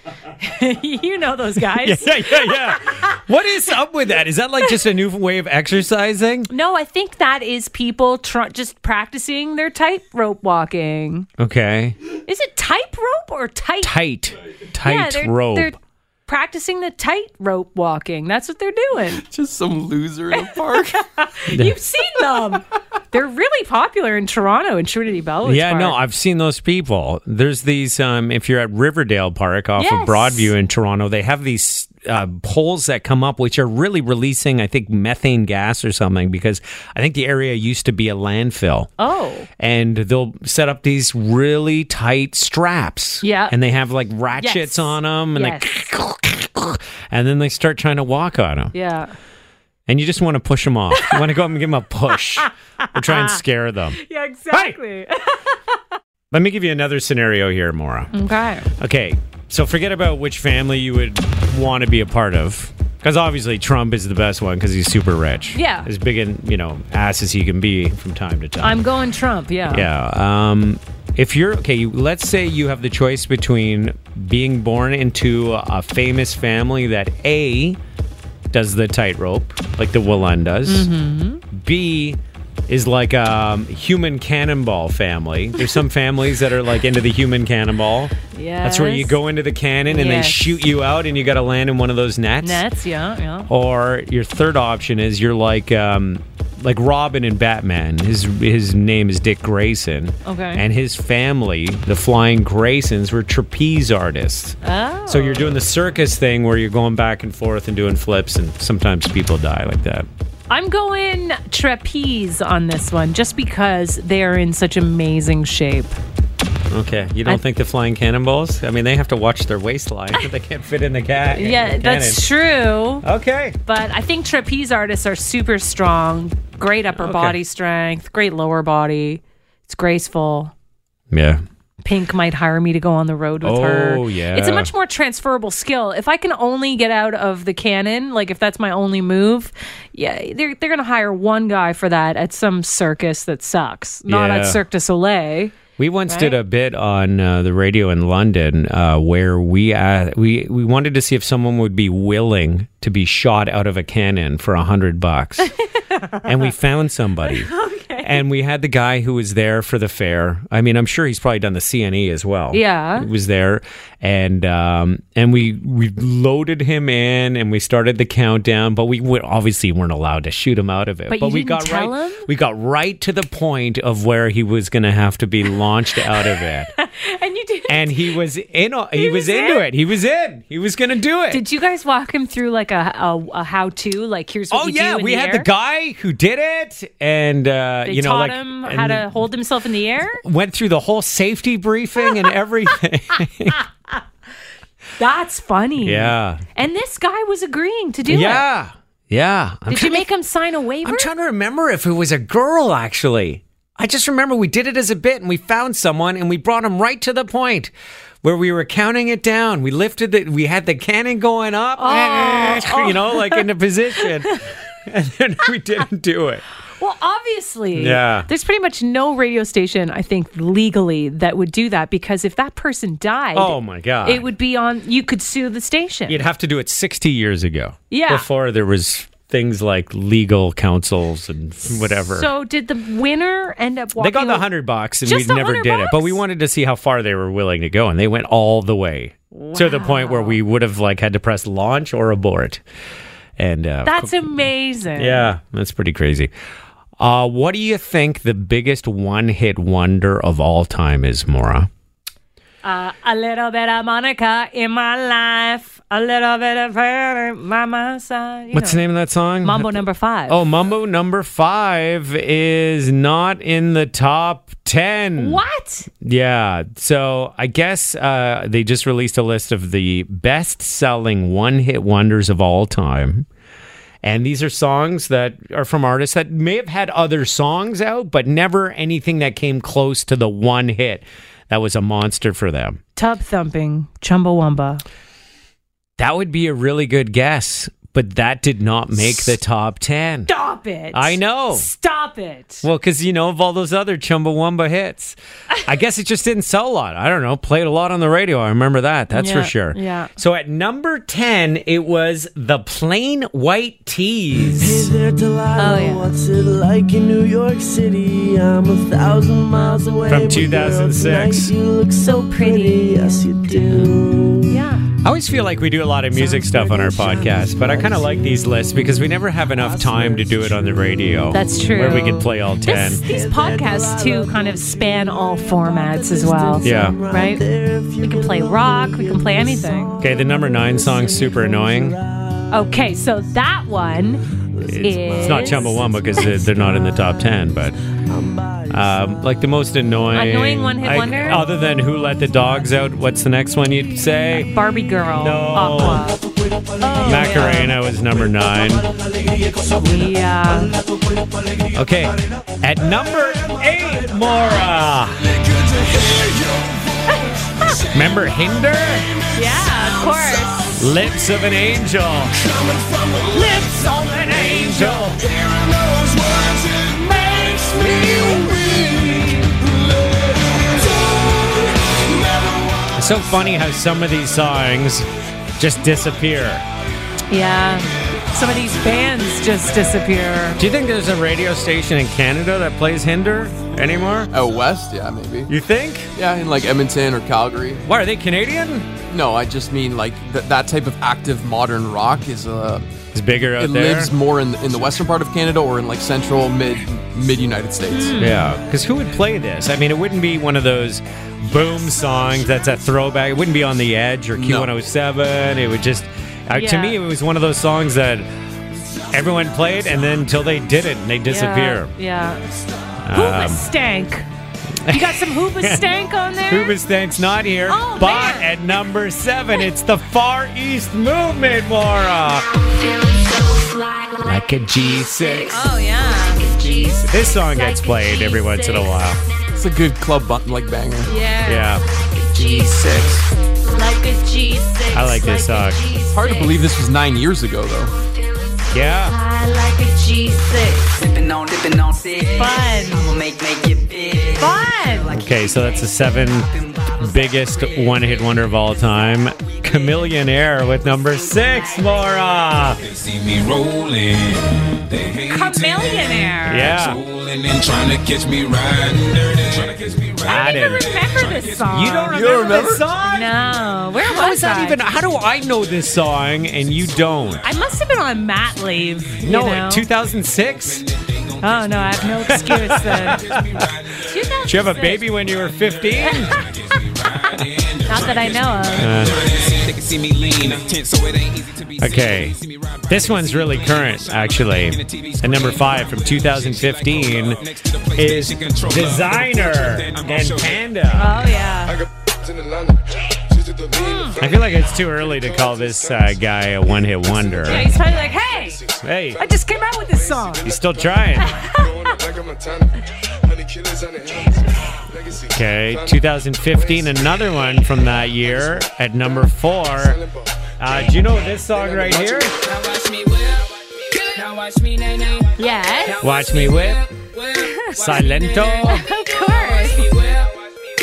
you know those guys. yeah, yeah, yeah. what is up with that? Is that like just a new way of exercising? No, I think that is people tr- just practicing their tightrope walking. Okay, Is it tightrope or tight? tight, Yeah, tight they're- rope. they're practicing the tightrope walking. That's what they're doing. Just some loser in a park. You've seen them. They're really popular in Toronto and Trinity Bellwoods. Yeah, no, Park. I've seen those people. There's these. Um, if you're at Riverdale Park off Yes. of Broadview in Toronto, they have these uh, poles that come up, which are really releasing, I think, methane gas or something, because I think the area used to be a landfill. Oh. And they'll set up these really tight straps. Yeah. And they have like ratchets Yes. on them, and they, and then they start trying to walk on them, Yeah. and you just want to push them off. you want to go up and give them a push, or try and scare them. Yeah, exactly. Let me give you another scenario here, Mora. okay. Okay, so forget about which family you would want to be a part of. Because obviously Trump is the best one because he's super rich. Yeah. As big and, you know, ass as he can be from time to time. I'm going Trump. Yeah. yeah. Um, if you're, okay, you, let's say you have the choice between being born into a, a famous family that A, does the tightrope, like the Wallen does. Mm-hmm. B, is like a um, human cannonball family. There's some families that are like into the human cannonball. Yeah. That's where you go into the cannon and Yes. they shoot you out, and you got to land in one of those nets. Nets. Yeah. Yeah. Or your third option is you're like um, like Robin in Batman. His his name is Dick Grayson. Okay. And his family, the Flying Graysons, were trapeze artists. Oh. So you're doing the circus thing where you're going back and forth and doing flips, and sometimes people die like that. I'm going trapeze on this one just because they are in such amazing shape. Okay. You don't I- think the flying cannonballs? I mean, they have to watch their waistline because they can't fit in the cat. Yeah, that's true. Okay. But I think trapeze artists are super strong, great upper Okay. body strength, great lower body. It's graceful. Yeah. Pink might hire me to go on the road with her. Oh, yeah. It's a much more transferable skill. If I can only get out of the cannon, like if that's my only move, yeah, they're, they're going to hire one guy for that at some circus that sucks, not Yeah. at Cirque du Soleil. We once did Right? a bit on uh, the radio in London uh, where we uh, we we wanted to see if someone would be willing to be shot out of a cannon for a hundred bucks, and we found somebody. And we had the guy who was there for the fair. I mean, I'm sure he's probably done the CNE as well. Yeah. he was there, and um, and we we loaded him in, and we started the countdown. But we would, obviously weren't allowed to shoot him out of it. But you we didn't got tell right him? we got right to the point of where he was going to have to be launched out of it, And you did. and he was in. He, was, was into in? it. He was in. He was going to do it. Did you guys walk him through like a, a, a how to? Like, here's what oh you yeah, do in we the had air? the guy who did it, and uh, They you know, taught like him and how to hold himself in the air. Went through the whole safety briefing and everything. That's funny. yeah, And this guy was agreeing to do it. yeah, yeah. I'm Did trying you to make him sign a waiver? I'm trying to remember if it was a girl, actually. I just remember we did it as a bit and we found someone and we brought him right to the point where we were counting it down. We lifted the, we had the cannon going up, Oh. you know, like in a position. And then we didn't do it. well, obviously. Yeah. There's pretty much no radio station, I think, legally that would do that because if that person died, Oh my God. it would be on, you could sue the station. You'd have to do it 60 years ago. Yeah. Before there was things like legal councils and whatever. So did the winner end up walking? They got the away- hundred bucks, and we Just the never 100 did it. But bucks? we wanted to see how far they were willing to go, and they went all the way to the point where we would have like had to press launch or abort. And uh, That's amazing. yeah, that's pretty crazy. Uh, what do you think the biggest one-hit wonder of all time is, Mora? Uh, A little bit of Monica in my life. A little bit of her, mama side. you What's the know. name of that song? Mambo number five. Oh, Mumbo number five is not in the top 10. What? Yeah. So I guess uh, they just released a list of the best selling one hit wonders of all time. And these are songs that are from artists that may have had other songs out, but never anything that came close to the one hit that was a monster for them. Tub thumping, Chumbawamba. That would be a really good guess, but that did not make the top 10. Stop it. I know. Stop it. Well, because you know of all those other Chumbawamba hits, I guess it just didn't sell a lot. I don't know. Played a lot on the radio. I remember that. That's Yeah, for sure. yeah. So at number ten, it was the plain white tees. There, Delilah, Oh, yeah. what's it like in New York City? I'm a thousand miles away. From but 2006. girl, tonight You look so pretty. Yes, you do. yeah. I always feel like we do a lot of music stuff on our podcast, but I kind of like these lists because we never have enough time to do it on the radio. That's true. Where we can play all ten. This, these podcasts, too, kind of span all formats as well. yeah. Right? We can play rock, we can play anything. Okay. The number nine song's super annoying. Okay, so that one is. It's not Chumbawamba because they're, they're not in the top ten, but um, like the most annoying, Annoying one-hit I- wonder? Other than who let the dogs out? What's the next one you'd say? Barbie Girl. No. Aqua. Oh, Macarena was number nine. Yeah. Okay, at number eight, Mora. Remember Hinder? Yeah, of course. Lips of an angel. Lips of an angel. It's so funny how some of these songs just disappear. Yeah. Some of these bands just disappear. Do you think there's a radio station in Canada that plays Hinder anymore? Out Oh, west, yeah, maybe. You think? Yeah, in like Edmonton or Calgary. Why are they Canadian? No, I just mean like th- that type of active modern rock is uh, It's bigger out it there. lives more in in the western part of Canada or in like central mid mid United States. Yeah, because who would play this? I mean, it wouldn't be one of those boom songs that's a throwback. It wouldn't be on the edge or No. Q107. It would just, uh, to Yeah. me, it was one of those songs that everyone played and then until they did it and they disappear. Um, Yeah. yeah. stank. You got some stank on there? Who was thanks not here? Oh, but man. at number seven, it's the Far East Movement, Mora. Like a G6. Oh, yeah. This song gets played every once in a while. It's a good club button like banger. Yeah. Yeah. Six. I like this song. Hard to believe this was nine years ago though. Yeah. Sipping on, dipping on six. Fun. I'ma make, make it big. Fun. Okay, so that's the seventh biggest one hit wonder of all time. Chameleon Air with number six, Laura. They see me rolling. They hate Chameleonaire. Yeah. Rolling and trying to catch me riding dirty. Trying to catch me I I don't even didn't. remember this song. You don't remember, this song? No. Where How was is that I? even? How do I know this song and you don't? I must have been on mat leave. you No, know? 2006? Did Oh, no, I have no excuse then. you have a baby when you were 15? Not that I know of. They can see me lean. Tense, so it ain't easy to be seen. Okay. This one's really current, actually. And number five from 2015 is Designer and Panda. Oh, yeah. Mm. I feel like it's too early to call this uh, guy a one hit wonder. Yeah, he's probably like, hey, Hey, I just came out with this song. he's still trying. Okay, 2015, another one from that year at number four. Uh, do you know this song right here? Now watch me whip. Now watch me nay nay. Yes. Watch me whip. Whip. Silento. Of course. Watch me whip.